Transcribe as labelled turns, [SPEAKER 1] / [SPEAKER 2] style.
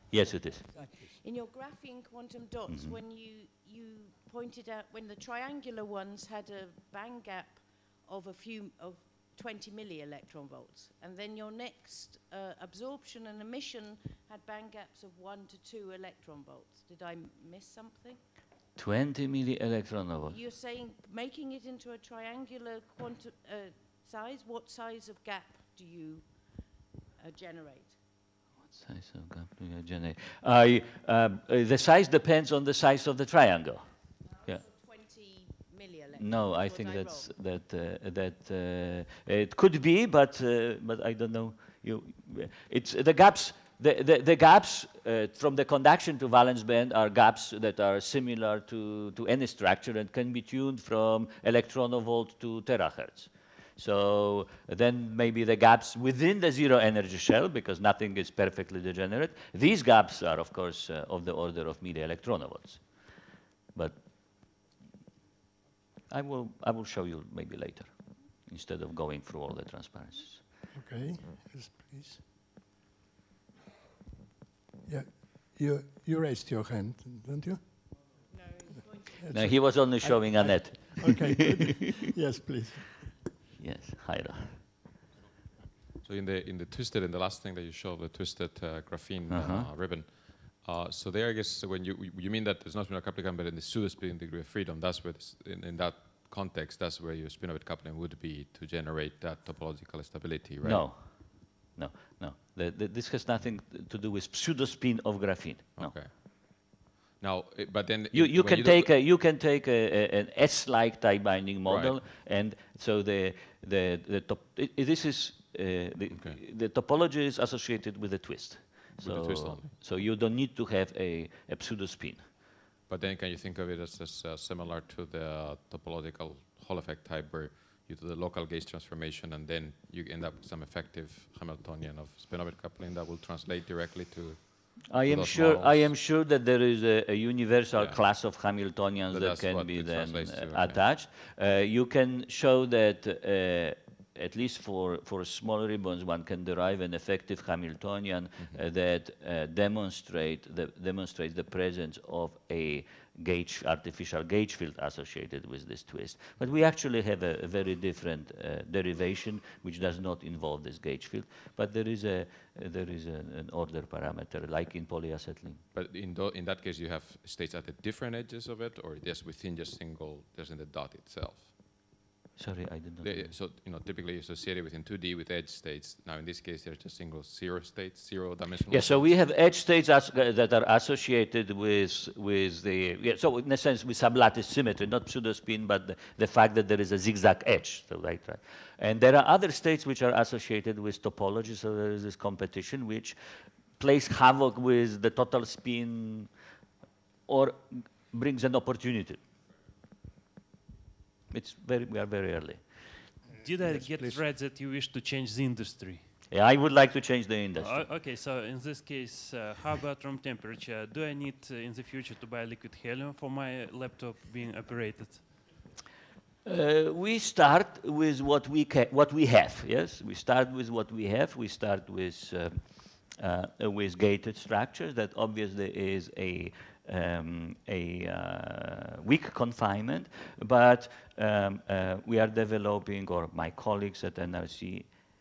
[SPEAKER 1] Yes, it is.
[SPEAKER 2] in your graphene quantum dots
[SPEAKER 1] Mhm.
[SPEAKER 2] when you you pointed out when the triangular ones had a band gap of a few of 20 milli electron volts, and then your next uh, absorption and emission had band gaps of one to two electron volts. Did I m- miss something?
[SPEAKER 1] 20 milli electron volt.
[SPEAKER 2] You're saying making it into a triangular quantum uh, size. What size of gap do you uh, generate?
[SPEAKER 1] What size of gap do you generate? I, um, uh, the size depends on the size of the triangle. Yeah.
[SPEAKER 2] 20 milli electrons.
[SPEAKER 1] No, I think
[SPEAKER 2] wrong?
[SPEAKER 1] that's that uh, that uh, it could be, but uh, but I don't know. You, it's the gaps. The, the, the gaps uh, from the conduction to valence band are gaps that are similar to, to any structure and can be tuned from electronovolt to terahertz. So then maybe the gaps within the zero energy shell, because nothing is perfectly degenerate, these gaps are, of course, uh, of the order of milli electronovolts. But I will, I will show you maybe later, instead of going through all the transparencies.
[SPEAKER 3] Okay. Yes, please. Yeah. You, you raised your hand, don't you?
[SPEAKER 2] No, it's going to
[SPEAKER 1] No, he was only showing Annette.
[SPEAKER 3] Okay, good. yes, please.
[SPEAKER 1] Yes, Hyra.
[SPEAKER 4] So in the in the twisted, in the last thing that you showed, the twisted uh, graphene uh, ribbon. Uh, so there, I guess, when you you mean that there's not spin-orbit coupling, but in the pseudo-spin degree of freedom, that's where this, in, in that context, that's where your spin-orbit coupling would be to generate that topological stability, right?
[SPEAKER 1] No, no, no. The, the, this has nothing to do with pseudospin of graphene. No.
[SPEAKER 4] Okay. Now, eh, but then
[SPEAKER 1] You, you can
[SPEAKER 4] do-
[SPEAKER 1] take a you can take a, a, an S-like tight binding model,
[SPEAKER 4] Right.
[SPEAKER 1] and so the the the top, i- i- this is uh, the
[SPEAKER 4] Okay.
[SPEAKER 1] the topology is associated with the twist.
[SPEAKER 4] With
[SPEAKER 1] So
[SPEAKER 4] the twist only.
[SPEAKER 1] so you don't need to have a, a pseudospin.
[SPEAKER 4] But then can you think of it as, as uh, similar to the topological Hall effect type where you do the local gauge transformation and then you end up with some effective Hamiltonian of spin-orbit coupling that will translate directly to
[SPEAKER 1] I
[SPEAKER 4] to
[SPEAKER 1] am sure. I am sure that there is a, a universal
[SPEAKER 4] Yeah.
[SPEAKER 1] class of Hamiltonians
[SPEAKER 4] But
[SPEAKER 1] that can be then
[SPEAKER 4] to,
[SPEAKER 1] uh, attached. Uh, you can show that. Uh, at least for, for small ribbons, one can derive an effective Hamiltonian
[SPEAKER 4] Mm-hmm.
[SPEAKER 1] uh, that uh, demonstrate the, demonstrates the presence of a gauge, artificial gauge field associated with this twist. But we actually have a, a very different uh, derivation which does not involve this gauge field. But there is a there is a, an order parameter like in polyacetylene.
[SPEAKER 4] But in, in that case, you have states at the different edges of it, or just within just single, just in the dot itself.
[SPEAKER 1] Sorry, I did not.
[SPEAKER 4] They- so you know, typically associated within 2D with edge states. Now in this case, they're just single zero states, zero dimensional.
[SPEAKER 1] Yeah, so we have edge states as, uh, that are associated with with the yeah, so in a sense with sublattice symmetry, not pseudospin, but the, the fact that there is a zigzag edge. So right, right. And there are other states which are associated with topology. So there is this competition which plays havoc with the total spin, or brings an opportunity. It's very we are very early.
[SPEAKER 5] Did I
[SPEAKER 3] Yes,
[SPEAKER 5] get
[SPEAKER 3] please.
[SPEAKER 5] right that you wish to change the industry?
[SPEAKER 1] Yeah, I would like to change the industry.
[SPEAKER 5] Uh, okay, so in this case, uh, how about room temperature? Do I need uh, in the future to buy liquid helium for my laptop being operated?
[SPEAKER 1] Uh, we start with what we what we have. Yes, we start with what we have. We start with um, uh, with gated structures. That obviously is a um, a uh, weak confinement, but um, uh, we are developing, or my colleagues at NRC